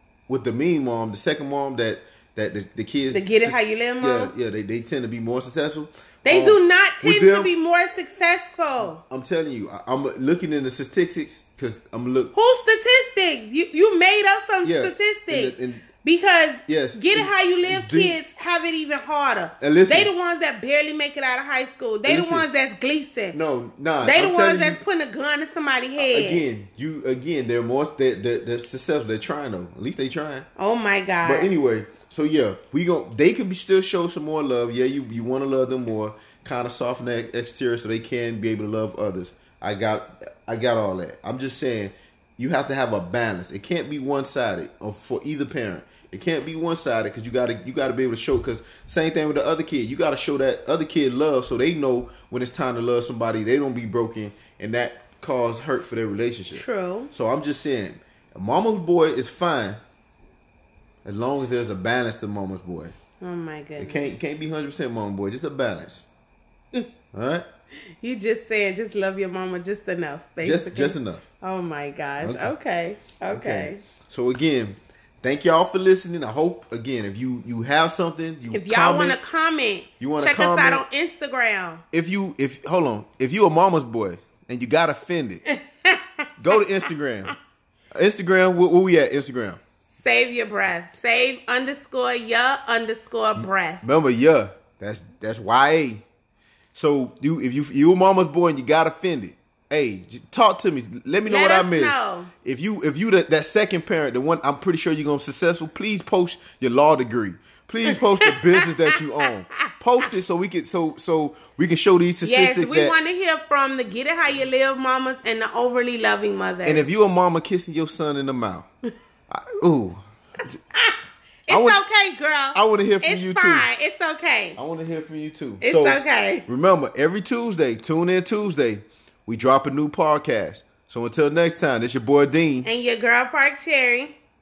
with the mean mom, the second mom that that the, the kids The get it how you live mom? Yeah, yeah, they, they tend to be more successful. They Um, do not with tend to them- be more successful. I'm telling you, I, I'm looking in the statistics because I'm look. Who statistics? You you made up some Yeah, and statistics the- and- because Yes, get it and- how you live. do- kids have it even harder. And listen- they the ones that barely make it out of high school. They Listen. the ones that's Gleason. No, nah. they the I'm telling ones that's you, Uh, putting a gun to somebody's head. again. You again. They're more. They're, they're, they're successful. They're trying though. At least they trying. Oh my god! But anyway, so yeah, we gon' they could be still show some more love. Yeah, you you want to love them more, kind of soften their exterior so they can be able to love others. I got I got all that. I'm just saying, you have to have a balance. It can't be one sided for either parent. It can't be one sided because you gotta you gotta be able to show. Because same thing with the other kid, you gotta show that other kid love so they know when it's time to love somebody, they don't be broken and that cause hurt for their relationship. True. So I'm just saying, mama's boy is fine as long as there's a balance to mama's boy. Oh my It goodness. can't it can't be hundred percent mama's boy. Just a balance. Mm. All right, You just saying just love your mama just enough, basically. just just enough. oh my gosh. Okay. Okay. Okay. So again, thank y'all for listening. I hope again if you you have something you If y'all want to comment, comment, You wanna check us comment? out on Instagram. if you if hold on if you a mama's boy and you got offended, go to Instagram. Instagram, where, where we at? Instagram. Save your breath. Save underscore your underscore breath. Remember, yeah, that's that's YA. So you, if you you a mama's boy and you got offended, hey, j- talk to me. Let me know Let what I us missed. know. If you if you the, that second parent, the one I'm pretty sure you're gonna be successful. Please post your law degree. Please post the business that you own. Post it so we can so so we can show these Yes, statistics we that. want to hear from the get it how you live mamas and the overly loving mother. and if you a mama kissing your son in the mouth, I, ooh, it's want- okay, girl. I want to hear from it's you too. Oh. fine. It's okay. I want to hear from you too. It's okay. Remember, every Tuesday, tune in Tuesday, we drop a new podcast. So until next time, it's your boy Dean, And your girl Park Cherry.